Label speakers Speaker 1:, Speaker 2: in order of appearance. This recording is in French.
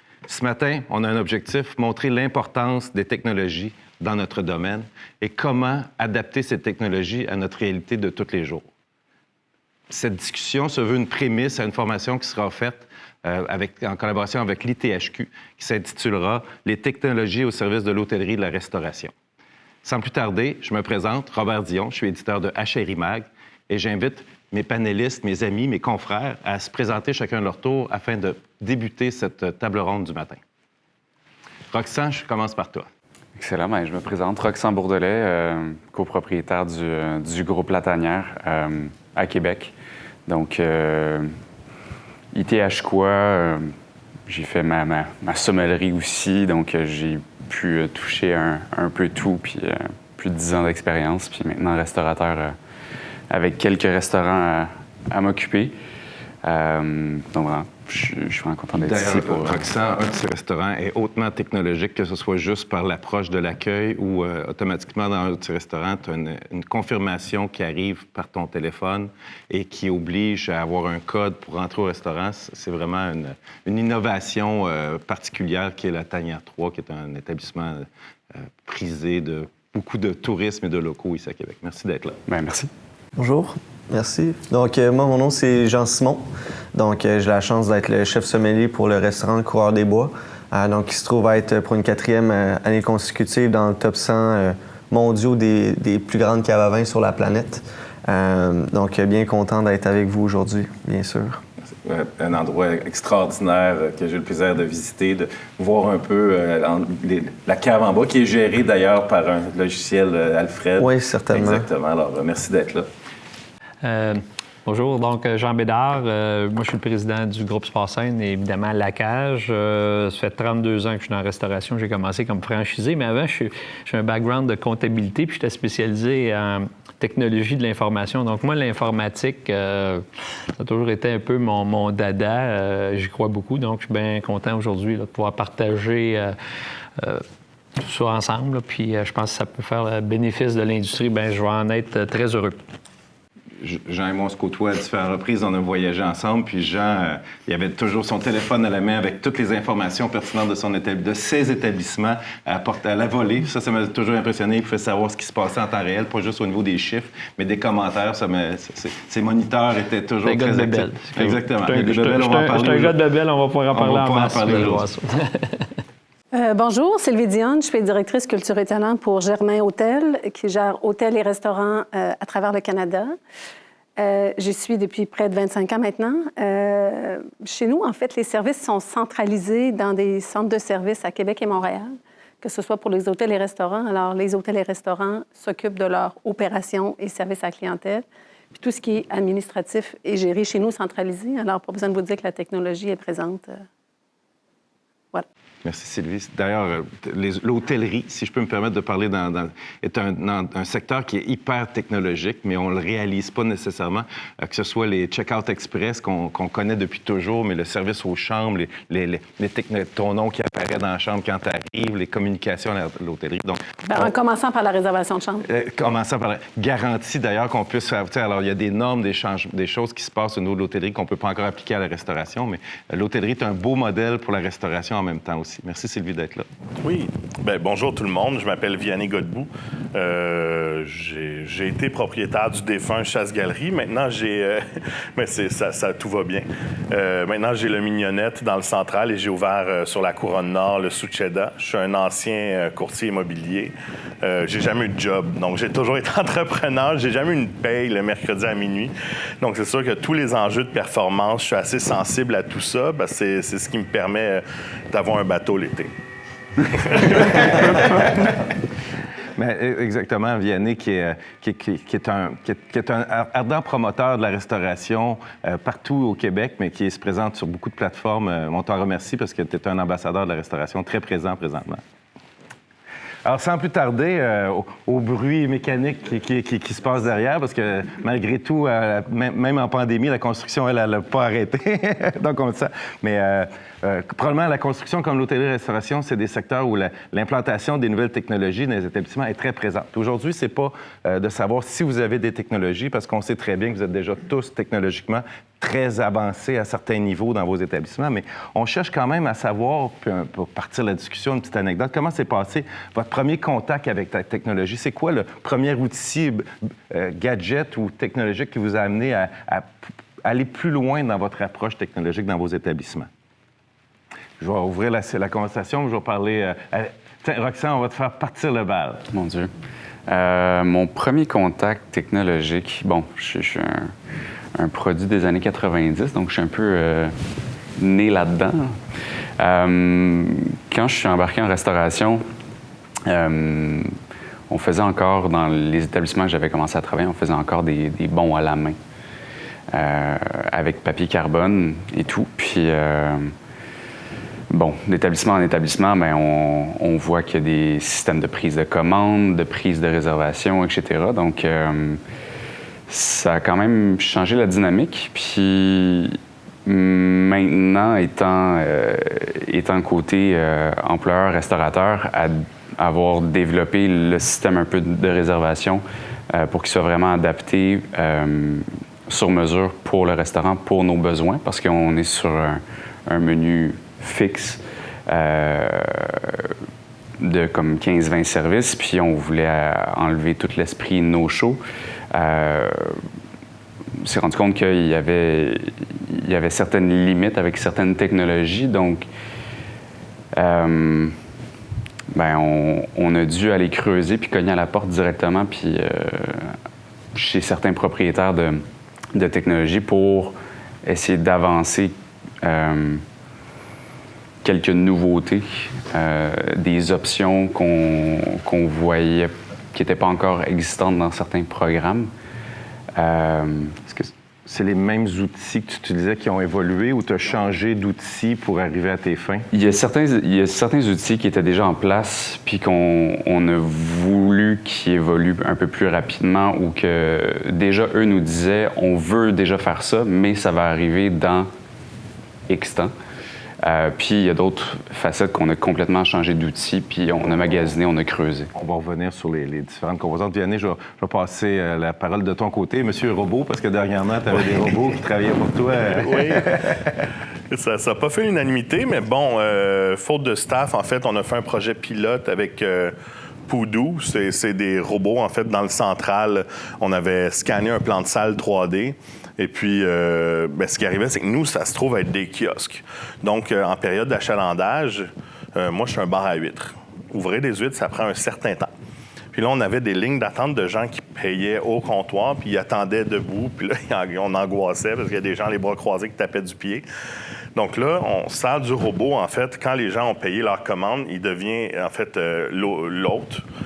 Speaker 1: Ce matin, on a un objectif, montrer l'importance des technologies dans notre domaine et comment adapter ces technologies à notre réalité de tous les jours. Cette discussion se veut une prémisse à une formation qui sera offerte euh, en collaboration avec l'ITHQ, qui s'intitulera Les technologies au service de l'hôtellerie et de la restauration. Sans plus tarder, je me présente, Robert Dion, je suis éditeur de HRI Mag, et j'invite mes panélistes, mes amis, mes confrères à se présenter chacun leur tour afin de débuter cette table ronde du matin. Roxane, je commence par toi.
Speaker 2: Excellent. Ben, je me présente, Roxane Bourdelet, euh, copropriétaire du, euh, du, groupe Latanière euh, à Québec. Donc, ITH quoi, j'ai fait ma, ma, ma, sommellerie aussi, donc j'ai pu toucher un, peu tout, puis plus de 10 ans d'expérience, puis maintenant restaurateur avec quelques restaurants à, m'occuper. Euh, donc voilà, je, suis vraiment content d'être ici.
Speaker 1: Pour... Euh, Roxane, un de ces restaurants est hautement technologique, que ce soit juste par l'approche de l'accueil ou euh, automatiquement dans un de ces restaurants, tu as une, confirmation qui arrive par ton téléphone et qui oblige à avoir un code pour rentrer au restaurant. C'est vraiment une, innovation particulière qui est la Tanière 3, qui est un établissement prisé de beaucoup de tourisme et de locaux ici à Québec. Merci d'être là.
Speaker 2: Bien, merci.
Speaker 3: Bonjour, merci. Donc, euh, moi, mon nom, c'est Jean Simon. Donc, euh, j'ai la chance d'être le chef sommelier pour le restaurant Le Coureur des Bois. Euh, donc, il se trouve être pour une quatrième année consécutive dans le top 100 mondiaux des, des, plus grandes caves à vin sur la planète. donc, bien content d'être avec vous aujourd'hui, bien sûr
Speaker 1: un endroit extraordinaire que j'ai le plaisir de visiter, de voir un peu la cave en bas, qui est gérée d'ailleurs par un logiciel Alfred.
Speaker 3: Oui, certainement.
Speaker 1: Exactement. Alors, merci d'être là.
Speaker 4: Euh, bonjour, donc euh, Jean Bédard. Euh, moi, je suis le président du groupe Sport et évidemment La Cage. ça fait 32 ans que je suis dans la restauration. J'ai commencé comme franchisé, mais avant, j'ai un background de comptabilité puis j'étais spécialisé en technologie de l'information. Donc, moi, l'informatique, ça a toujours été un peu mon, dada. J'y crois beaucoup. Donc, je suis bien content aujourd'hui de pouvoir partager tout ça ensemble. Puis, je pense que ça peut faire le bénéfice de l'industrie. Bien, je vais en être très heureux.
Speaker 1: Jean et moi, on se côtoie à différentes reprises. On a voyagé ensemble. Puis Jean, euh, il avait toujours son téléphone à la main avec toutes les informations pertinentes de, son de ses établissements à, à la volée. Ça, ça m'a toujours impressionné. Il pouvait savoir ce qui se passait en temps réel, pas juste au niveau des chiffres, mais des commentaires. Ça ses moniteurs étaient toujours très
Speaker 4: actifs.
Speaker 1: Exactement.
Speaker 4: Je suis un gars de Belle, on va pouvoir en parler en masse.
Speaker 5: Euh, bonjour, Sylvie Dionne. Je suis directrice culture et talent pour Germain Hôtel, qui gère hôtels et restaurants euh, à travers le Canada. Euh, J'y suis depuis près de 25 ans maintenant. Euh, chez nous, en fait, les services sont centralisés dans des centres de services à Québec et Montréal, que ce soit pour les hôtels et restaurants. Alors, les hôtels et restaurants s'occupent de leur opération et services à clientèle. Puis tout ce qui est administratif est géré chez nous, centralisé. Alors, pas besoin de vous dire que la technologie est présente. voilà.
Speaker 1: Merci Sylvie. D'ailleurs, euh, l'hôtellerie, si je peux me permettre de parler, dans, est un, secteur qui est hyper technologique, mais on ne le réalise pas nécessairement, euh, que ce soit les check-out express qu'on connaît depuis toujours, mais le service aux chambres, les, les, les ton nom qui apparaît dans la chambre quand tu arrives, les communications à l'hôtellerie.
Speaker 5: Donc, ben, en commençant par la réservation de chambre.
Speaker 1: Euh, commençant par la garantie, d'ailleurs, qu'on puisse faire. Alors, il y a des normes, des, des choses qui se passent au niveau de l'hôtellerie qu'on ne peut pas encore appliquer à la restauration, mais l'hôtellerie est un beau modèle pour la restauration en même temps aussi. Merci Sylvie d'être là.
Speaker 6: Oui. Bien, bonjour tout le monde. Je m'appelle Vianney Godbout. Euh, j'ai été propriétaire du défunt Chasse-Galerie. Maintenant, j'ai... Euh, mais ça, ça, tout va bien. Euh, maintenant, j'ai le Mignonnette dans le central et j'ai ouvert sur la couronne nord le Sucheda. Je suis un ancien courtier immobilier. j'ai jamais eu de job. Donc, j'ai toujours été entrepreneur. J'ai jamais eu une paye le mercredi à minuit. Donc, c'est sûr que tous les enjeux de performance, je suis assez sensible à tout ça. c'est ce qui me permet d'avoir un bateau l'été.
Speaker 1: Mais e, exactement, Vianney, qui est, un, ardent promoteur de la restauration euh, partout au Québec, mais qui se présente sur beaucoup de plateformes. Euh, on t'en remercie parce que tu es un ambassadeur de la restauration très présent présentement. Alors, sans plus tarder, euh, au, bruit mécanique qui, se passe derrière, parce que malgré tout, même en pandémie, la construction, elle n'a pas arrêté. Donc, on le sait. Mais probablement la construction comme l'hôtellerie-restauration, c'est des secteurs où la- l'implantation des nouvelles technologies dans les établissements est très présente. Aujourd'hui, c'est pas euh, de savoir si vous avez des technologies, parce qu'on sait très bien que vous êtes déjà tous technologiquement très avancés à certains niveaux dans vos établissements, mais on cherche quand même à savoir, puis, euh, pour partir la discussion, une petite anecdote, comment s'est passé votre premier contact avec la technologie? C'est quoi le premier outil, euh, gadget ou technologique qui vous a amené à, aller plus loin dans votre approche technologique dans vos établissements? Je vais ouvrir la, conversation, je vais parler... euh, à- Roxane, on va te faire partir le bal.
Speaker 2: Mon Dieu. Euh, mon premier contact technologique, bon, je, suis- un, produit des années 90, donc je suis un peu euh, né là-dedans. Euh, quand je suis embarqué en restauration, on faisait encore, dans les établissements que j'avais commencé à travailler, on faisait encore des, bons à la main, avec papier carbone et tout. Puis, Bon, d'établissement en établissement, ben, on, voit qu'il y a des systèmes de prise de commande, de prise de réservation, etc. Donc, euh, ça a quand même changé la dynamique. Puis, maintenant, étant, euh, côté euh, employeur-restaurateur, à avoir développé le système un peu de réservation pour qu'il soit vraiment adapté sur mesure pour le restaurant, pour nos besoins, parce qu'on est sur un menu fixe euh, de comme 15-20 services, puis on voulait euh, enlever tout l'esprit no-show. Euh, on s'est rendu compte qu'il y avait, il y avait certaines limites avec certaines technologies, donc ben on, a dû aller creuser puis cogner à la porte directement puis chez certains propriétaires de, de technologies pour essayer d'avancer quelques nouveautés, euh, des options qu'on qu'on voyait qui n'étaient pas encore existantes dans certains programmes. Euh,
Speaker 1: Est-ce que c'est les mêmes outils que tu utilisais qui ont évolué ou tu as changé d'outils pour arriver à tes fins?
Speaker 2: Il y, a certains, il y a certains outils qui étaient déjà en place, puis qu'on on a voulu qu'ils évoluent un peu plus rapidement ou que déjà eux nous disaient on veut déjà faire ça, mais ça va arriver dans X temps. Euh, puis il y a d'autres facettes qu'on a complètement changé d'outils, puis on a magasiné, on a creusé.
Speaker 1: On va revenir sur les, les différentes composantes. Vianney, je vais, je vais passer euh, la parole de ton côté. Monsieur Robot, parce que dernièrement, tu avais des robots qui travaillaient pour toi.
Speaker 6: Oui. Ça n'a pas fait l'unanimité, mais bon, euh, faute de staff, en fait, on a fait un projet pilote avec euh, Poudou. C'est des robots, en fait, dans le central. On avait scanné un plan de salle 3D. Et puis, euh, ben, ce qui arrivait, c'est que nous, ça se trouve être des kiosques. Donc, euh, en période d'achalandage, euh, moi, je suis un bar à huîtres. Ouvrir des huîtres, ça prend un certain temps. Puis là, on avait des lignes d'attente de gens qui payaient au comptoir, puis ils attendaient debout. Puis là, on angoissait parce qu'il y a des gens les bras croisés qui tapaient du pied. Donc là, on sert du robot, en fait. Quand les gens ont payé leur commande, il devient, en fait, l'hô- l'hôte.